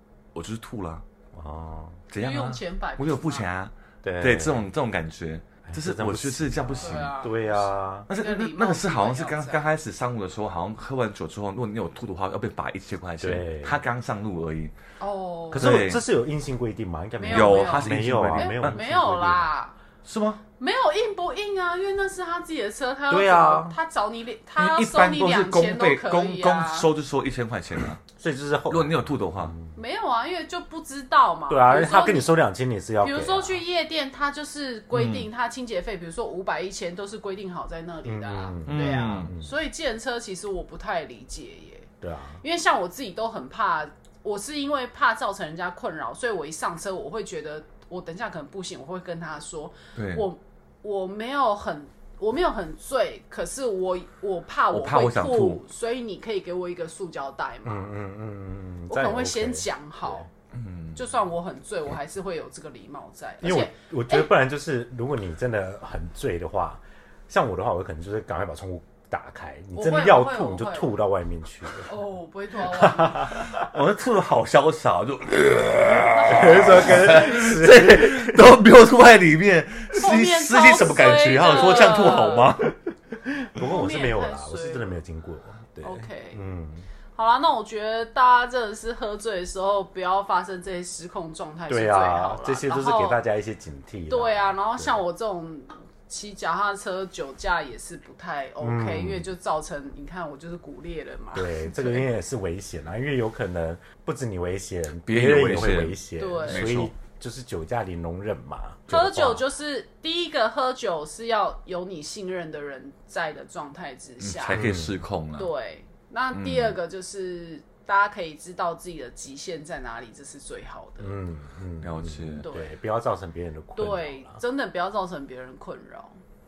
我就是吐了啊、哦，怎就样用啊？钱摆。我有付钱。啊，对对，这种这种感觉，就是哎这样我不行觉得是这样不行对。啊，对啊，但是这个那礼貌那个是好像是不能刚要这样刚开始上路的时候，好像喝完酒之后，如果你有吐的话，要被罚一千块钱对。他刚上路而已，哦，可是我对这是有硬性规定吗？应该没没有有他是没有啊一千块钱哎没有啊没有啦，是吗？没有硬不硬啊？因为那是他自己的车，他要对啊找他找你，他因要为一收般你都是两公千都费可公以公啊。收就收一千块钱啊。所以就是后如果你有吐的话，没有啊，因为就不知道嘛。对啊，因比如为说他跟你收两千，你也是要比给啊。如说去夜店，它就是规定它清洁费，比如说五百一千都是规定好在那里的、啊，嗯对啊。嗯所以建车其实我不太理解耶，对啊，因为像我自己都很怕，我是因为怕造成人家困扰，所以我一上车我会觉得我等一下可能不行，我会跟他说对，我我没有很。我没有很醉，可是我我怕我会怕我想吐所以你可以给我一个塑胶袋嘛？嗯嗯嗯嗯，这我可样能会 OK 先，讲好，嗯就算我很醉，我还是会有这个礼貌在。而因为且我我觉得不然就是，如果你真的很醉的话，像我的话，我可能就是赶快把窗户打开，你真我的会要我会吐你就我会吐到外面去 了。哦，我不会脱袜子，我吐的好潇洒， 就为什么跟对，都没有吐在里面，后司机面司机什么感超衰觉？的他说这样吐好吗？不过我是没有啦后面太，衰我是真的没有经过。对 OK 嗯，好啦，那我觉得大家真的是喝醉的时候不要发生这些失控状态是对最好啦啊，这些都是给大然后家一些警惕啦。对啊，然后对像我这种骑脚踏车酒驾也是不太 OK，、嗯因为就造成你看我就是骨裂了嘛。 对，这个因为也是危险啊，因为有可能不止你危险，别别人也人也会危危险，对所没错以就是酒驾零容忍嘛。喝酒酒的话就是第一个，喝酒是要有你信任的人在的状态之嗯下，才嗯可以失控啊！对，那第二个就是、大家可以知道自己的极限在哪里，这是最好的。嗯嗯，了解。对对，不要造成别人的困扰对啦，真的不要造成别人困扰。